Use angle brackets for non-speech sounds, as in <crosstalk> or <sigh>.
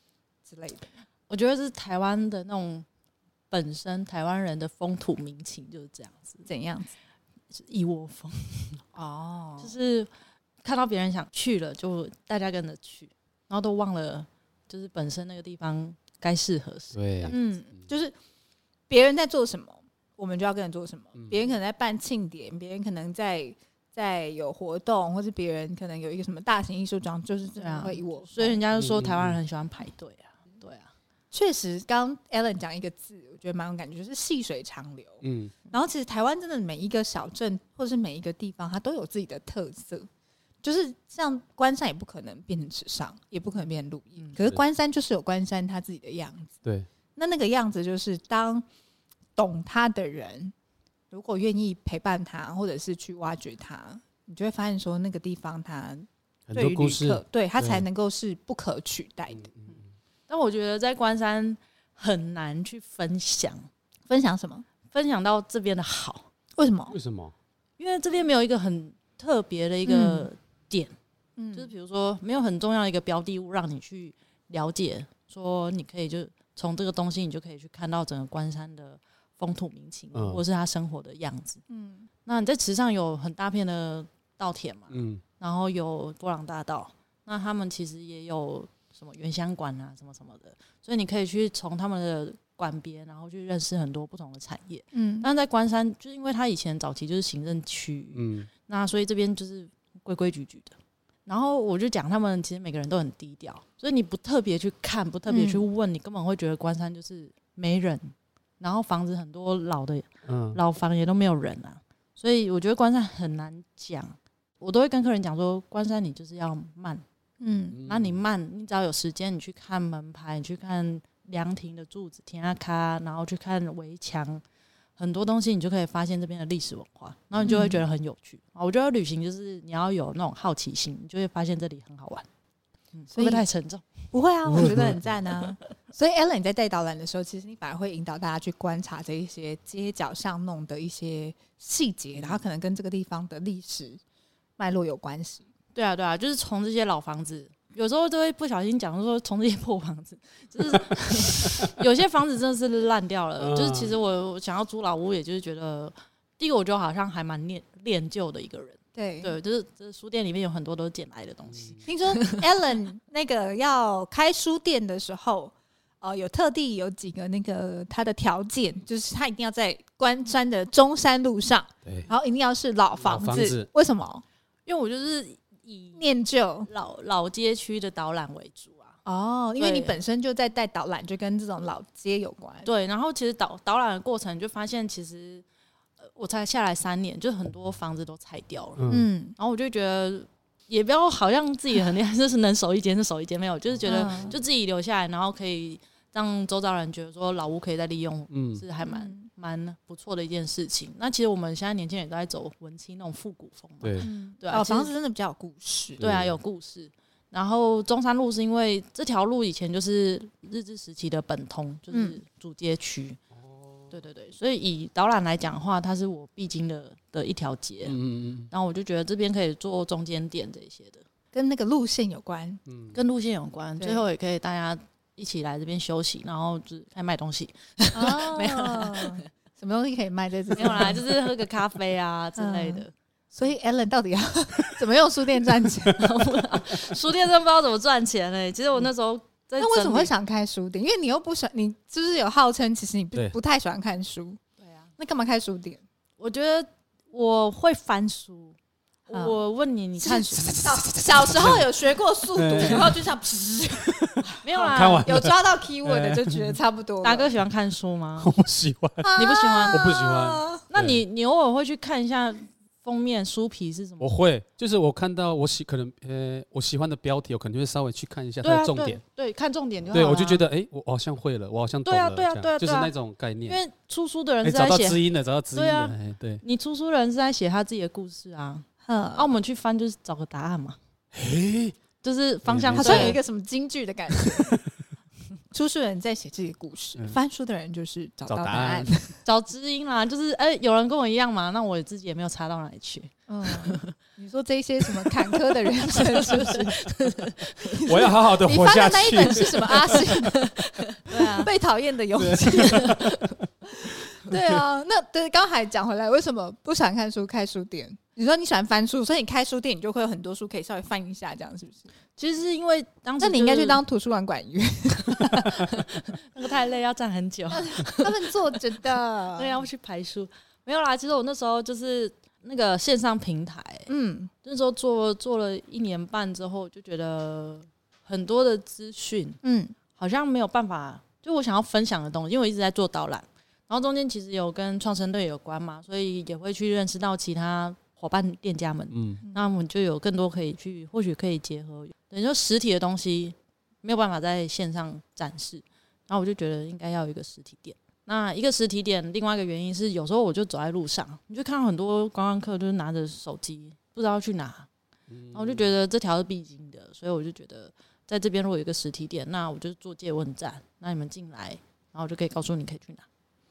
之类的。我觉得是台湾的那种本身台湾人的风土民情就是这样子，怎样子？是一窝蜂，哦就，是看到别人想去了，就大家跟着去，然后都忘了就是本身那个地方该适合谁。对嗯，就是别人在做什么，我们就要跟着做什么嗯。别、人可能在办庆典，别人可能在在有活动，或是别人可能有一个什么大型艺术展，就是这对啊样会以我。所以人家就嗯说嗯嗯台湾人很喜欢排队啊，对啊，确实，刚 Alan 讲一个字，我觉得蛮有感觉，就是细水长流。嗯，然后其实台湾真的每一个小镇或是每一个地方，它都有自己的特色。就是像关山也不可能变成池上，也不可能变成鹿野，嗯可是是关山就是有关山它自己的样子。对，那那个样子就是当懂它的人，如果愿意陪伴它，或者是去挖掘它，你就会发现说那个地方它很对多于故旅事客，对它对才能够是不可取代嗯的。嗯但我觉得在关山很难去分享，分享什么？分享到这边的好，为什么嗯？为什么？因为这边没有一个很特别的一个点。嗯，就是比如说没有很重要的一个标的物让你去了解，说你可以就从这个东西你就可以去看到整个关山的风土民情，嗯或者是他生活的样子。嗯那你在池上有很大片的稻田嘛，嗯，然后有波朗大道，那他们其实也有什么原乡馆啊，什么什么的，所以你可以去从他们的馆别，然后去认识很多不同的产业。嗯，但在关山，就是因为它以前早期就是行政区，嗯，那所以这边就是规规矩矩的。然后我就讲他们其实每个人都很低调，所以你不特别去看，不特别去问，你根本会觉得关山就是没人，然后房子很多老的嗯，老房也都没有人啊，所以我觉得关山很难讲。我都会跟客人讲说，关山你就是要慢，嗯那你慢，你只要有时间，你去看门牌，你去看凉亭的柱子、天啊咖，然后去看围墙，很多东西你就可以发现这边的历史文化，然后你就会觉得很有趣。啊我觉得旅行就是你要有那种好奇心，你就会发现这里很好玩。嗯，所会不以会太沉重？不会 <laughs> 啊，不我会觉得很赞啊。所以 Ellen 你在带导览的时候，其实你反而会引导大家去观察这一些街角巷弄的一些细节，然后可能跟这个地方的历史脉络有关系。对啊，对啊，就是从这些老房子，有时候都会不小心讲说从这些破房子，就是 <laughs> 有些房子真的是烂掉了。就是其实我我想要租老屋，也就是觉得第一个，我觉得好像还蛮念恋旧的一个人，对对，就是这书店里面有很多都是捡来的东西。听说 Ellen 那个要开书店的时候，呃，有特地有几个那个他的条件，就是他一定要在关山的中山路上，对，然后一定要是老房嗯老房子为什么？因为我就是以念旧老老街区的导览为主啊。哦，因为对你本身就在带导览，就跟这种老街有关。对，然后其实导导览的过程就发现，其实呃我才下来三年，就很多房子都拆掉了。嗯，嗯，然后我就觉得，也不要好像自己很厉害， <laughs> 就是能守一间是守一间，没有，就是觉得嗯就自己留下来，然后可以让周遭人觉得说老屋可以再利用，嗯，是还蛮嗯蛮不错的一件事情。那其实我们现在年轻人都在走文青那种复古风嘛，对，嗯对啊老其实房子真的比较有故事。对啊，嗯有故事。然后中山路是因为这条路以前就是日治时期的本通，就是嗯主街区。哦对对对，所以以导览来讲的话，它是我必经的的一条街。嗯嗯然后我就觉得这边可以做中间点这些的，跟那个路线有关，嗯嗯，跟路线有关。对最后也可以大家一起来这边休息，然后就是开始卖东 <laughs> 西， <laughs> 没有啦什么东西可以卖在这里哦没有啦，就是喝个咖啡啊之类的。所以 Ellen 到底要 <laughs> 怎么用书店赚钱？书店真不知道怎么赚钱嘞、其实我那时候在那为什么会整想开书店？因为你又不喜欢，你就是有号称其实你不对不太喜欢看书，理？对啊，那干嘛开书店？我觉得我会翻书。嗯我问你，你 <laughs> 看书小小时候有学过速读，对 <laughs> 然后就想噗没有啦？看完有抓到 keyword 就觉得嗯差不多了。达哥喜欢看书吗？ <laughs> 我不喜欢，啊嗯你不喜欢我不喜欢，那你你偶尔会去看一下封面书皮是什么我？会，就是我看到我喜可能呃我喜欢的标题，我可能会稍微去看一下对它啊，的重对点，对，看重点就好对我了就啊觉，得哎，我我好像会了，我好像懂对啊了，对啊这样对啊就是对啊那种概因念，为出书的哎，人是找在到写，知音了，找到知音对啊了，哎，对， <laughs> 你出书的人是在写他自己的故事啊。啊，我嗯，们去翻就是找个答案嘛，哎，就是方向嗯好没像错有一对个什么京剧的感觉。 <laughs> 出书人在写自己的故事，嗯翻书的人就是找到找答答 <laughs> 案。案 <laughs> 找知音啦，就是哎、有人跟我一样嘛，那我自己也没有差到哪里去。嗯，你说这些什么坎坷的人生，是不 <laughs> 是？我要好好的你活翻下的去那一，本是什么？阿信对 <laughs> 啊，被讨厌的勇气。对啊，那对，刚才讲回来，为什么不想看书开书店？你说你喜欢翻书，所以你开书店，你就会有很多书可以稍微翻一下，这样是不是？ <laughs> 其实是因为当时那你应该就去是当图书馆管员，那个太累，要站很久。他们坐着 <laughs> 的。对啊，，要去排书。没有啦，其实我那时候就是那个线上平台，嗯，那时候做做了一年半之后，就觉得很多的资讯嗯，好像没有办法，就我想要分享的东西，因为我一直在做导览，然后中间其实有跟创生队有关嘛，所以也会去认识到其他伙伴店家们，嗯，那我们就有更多可以去，或许可以结合，等于说实体的东西没有办法在线上展示，然后我就觉得应该要有一个实体店。那一个实体店，另外一个原因是，有时候我就走在路上，你就看到很多观光客就是拿着手机，不知道去哪，然嗯后我就觉得这条是必经的，所以我就觉得在这边如果有一个实体店，那我就做借问站，那你们进来，然后我就可以告诉你可以去哪。